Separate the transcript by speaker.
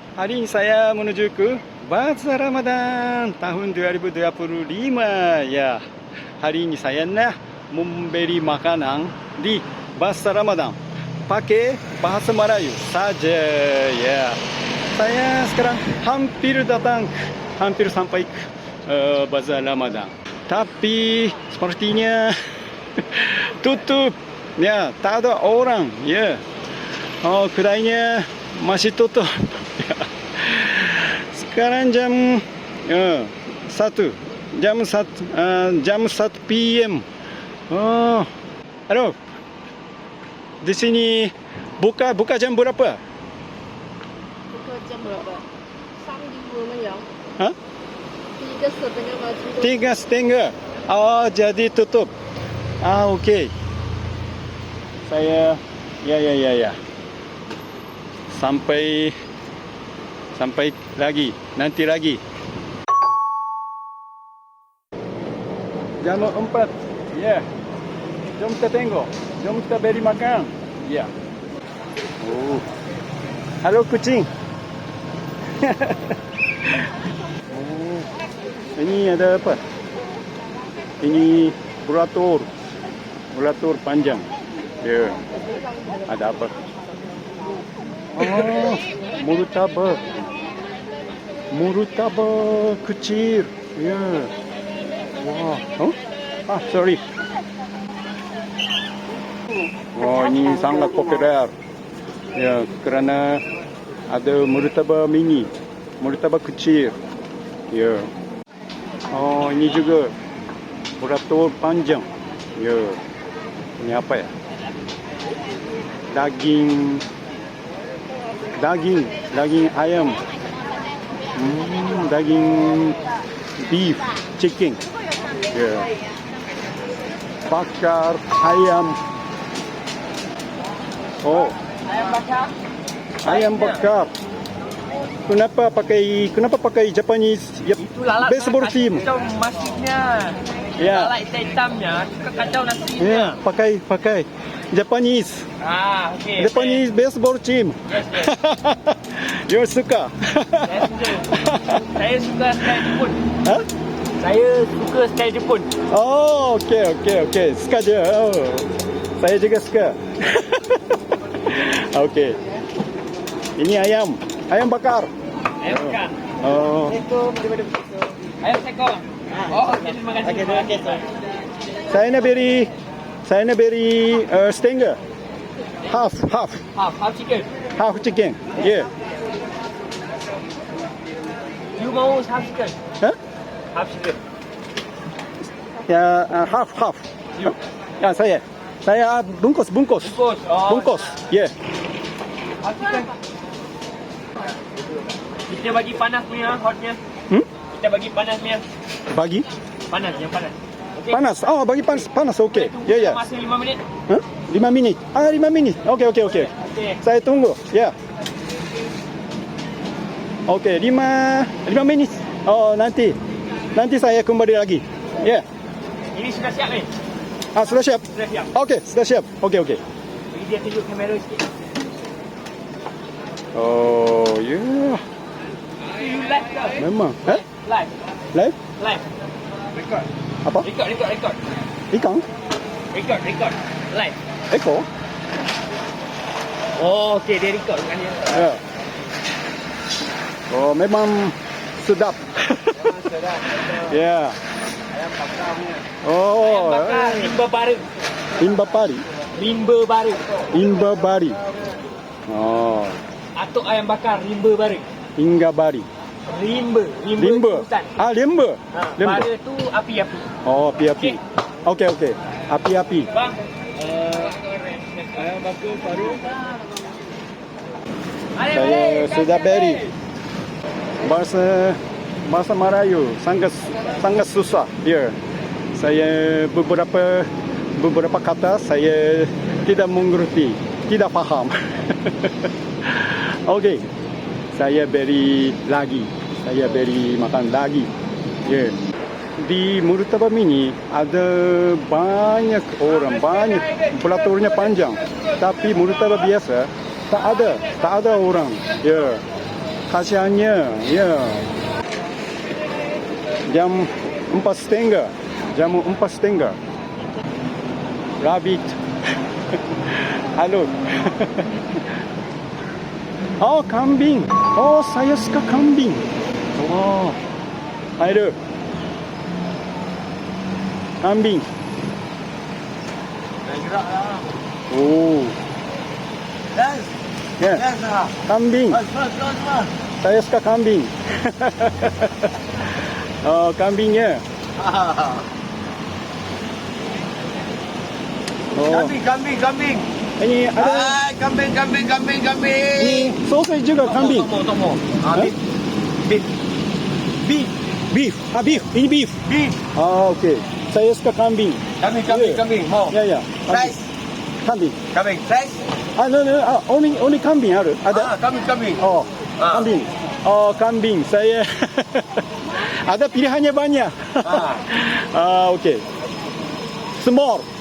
Speaker 1: Hari ini saya menuju ke Bazar Ramadan tahun 2025. Ya, hari ini saya nak membeli makanan di Bazar Ramadan. Pakai bahasa Melayu saja. Ya, saya sekarang hampir datang, hampir sampai ke uh, Bazar Ramadan. Tapi sepertinya tutup. Ya, tak ada orang. Ya. Oh, kedainya masih tutup. Sekarang jam ya, satu. Jam satu, uh, jam satu PM. Oh, halo. Di sini buka buka jam berapa?
Speaker 2: buka jam berapa? Tiga setengah.
Speaker 1: Tiga setengah. Oh, jadi tutup. Ah, okey. Saya ya ya ya ya. Sampai sampai lagi, nanti lagi. Jam empat. Ya. Jom kita tengok. Jom kita beri makan. Ya. Oh. Halo kucing. oh. Ini ada apa? Ini burator. Burator panjang. Ya. Ada apa? Oh, murutaba. Murutaba kecil. Ya. Wah. Oh? Ah, sorry. Oh, ini sangat populer. Ya, kerana ada murutaba mini. Murutaba kecil. Ya. Oh, ini juga burator panjang. Ya. Ini apa ya? Daging daging daging ayam. Hmm, daging beef, chicken. Ya. Bakar ayam. Oh,
Speaker 2: Ayam bakar.
Speaker 1: ayam bakar. Kenapa pakai kenapa pakai Japanese ya,
Speaker 3: Itulah lah
Speaker 1: baseball team?
Speaker 3: Kacau masjidnya
Speaker 1: Ya.
Speaker 3: Tak like hitam-hitamnya Suka kacau nasinya
Speaker 1: Ya, pakai pakai Japanese.
Speaker 3: Ah, okay
Speaker 1: Japanese baseball team.
Speaker 3: Yes, yes.
Speaker 1: you suka?
Speaker 3: Saya suka Saya suka style Jepun
Speaker 1: ha?
Speaker 3: Saya suka style Jepun
Speaker 1: Oh, okey okey okey. Suka je. Oh. Saya juga suka. okey. Ini ayam. Ayam bakar.
Speaker 3: Ayam bakar
Speaker 1: Oh.
Speaker 3: Ayam sekor Oh, okay, terima kasih Terima kasih
Speaker 1: Saya nak beri beri uh, setengah. Half, half.
Speaker 3: Half, half chicken
Speaker 1: Half chicken. Yeah.
Speaker 3: You mau half chicken?
Speaker 1: Huh?
Speaker 3: Half chicken
Speaker 1: Ya, uh, half, half.
Speaker 3: You
Speaker 1: Ya, saya. Saya bungkus, bungkus.
Speaker 3: Bungkus oh,
Speaker 1: Bungkus. Yeah.
Speaker 3: Half chicken Kita bagi panas punya, hotnya
Speaker 1: Hmm?
Speaker 3: Kita bagi panas punya
Speaker 1: Bagi
Speaker 3: Panas, yang panas
Speaker 1: panas. Oh, bagi panas, panas. Okey. Ya, ya.
Speaker 3: Masa 5 minit
Speaker 1: Huh? Lima minit. Ah, lima minit. Okey, okey, okey.
Speaker 3: Okay
Speaker 1: Saya tunggu. Ya. Okey, lima lima minit. Oh, nanti. Nanti saya kembali lagi. Ya.
Speaker 3: Ini sudah siap ni
Speaker 1: Ah, sudah siap.
Speaker 3: Sudah siap
Speaker 1: Okey, sudah siap. Okey, okey.
Speaker 3: Bagi dia tunjuk kamera sikit
Speaker 1: Oh, ya. Yeah.
Speaker 3: You live ke?
Speaker 1: Memang. Eh?
Speaker 3: Live
Speaker 1: Live?
Speaker 3: Live Record
Speaker 1: Apa?
Speaker 3: Record, record, record
Speaker 1: Ikan?
Speaker 3: Record, record Live
Speaker 1: Ekor?
Speaker 3: Oh, okay, dia record bukan dia
Speaker 1: Ya. Oh, memang sedap. Ya. Oh,
Speaker 3: Ayam bakar limba baru
Speaker 1: Imba pari.
Speaker 3: Limba baru
Speaker 1: Imba bari. Oh,
Speaker 3: Atuk ayam bakar limba baru
Speaker 1: Ingga bari.
Speaker 3: Limba Limba,
Speaker 1: Limba.
Speaker 3: hutan
Speaker 1: Ah, limba.
Speaker 3: ha,
Speaker 1: Limba.
Speaker 3: Bara tu api-api
Speaker 1: Oh, api-api. Okey, okey. Api-api.
Speaker 3: Bang uh, Ayam bakar baru
Speaker 1: Saya sudah beri. Bahasa bahasa Melayu sangat sangat susah. Ya. Saya beberapa beberapa kata saya tidak mengerti, tidak faham. Okey. Saya beri lagi. Saya beri makan lagi. Ya. di Murtabak Mini ada banyak orang, banyak pelaturnya panjang. Tapi Murtabak biasa tak ada, tak ada orang. Ya, kasihannya. Ya. Jam empat setengah, jam empat setengah. Rabbit. Halo. oh, kambing. Oh, saya suka kambing. Oh, ada. Kambing.
Speaker 4: Dah gerak lah.
Speaker 1: Oh,
Speaker 4: Dance.
Speaker 1: ya.
Speaker 4: Dance lah.
Speaker 1: Kambing.
Speaker 4: Semua, semua, semua.
Speaker 1: Saya suka kambing. oh, kambingnya. Oh,
Speaker 4: Kambing, kambing, kambing.
Speaker 1: ini ada.
Speaker 4: Hai, kambing, kambing, kambing, kambing.
Speaker 1: Ini sausage juga kambing.
Speaker 4: Tomo, tomo. Ah,
Speaker 1: Hah?
Speaker 4: beef. Beef. Beef.
Speaker 1: Beef. Ah, beef. Ini beef.
Speaker 4: Beef.
Speaker 1: Ah, okey. Saya suka kambing.
Speaker 4: Kambing, kambing,
Speaker 1: Ya.
Speaker 4: kambing. Mau.
Speaker 1: Ya, ya. Kambing.
Speaker 4: Rice.
Speaker 1: Kambing.
Speaker 4: Kambing. Rice.
Speaker 1: Ah, no, no. Ah, only, only kambing ada. Ada.
Speaker 4: Ah, kambing, kambing.
Speaker 1: Oh,
Speaker 4: Ah.
Speaker 1: kambing. Oh, kambing. Saya ada pilihannya banyak.
Speaker 4: Ah.
Speaker 1: ah, okey. Small.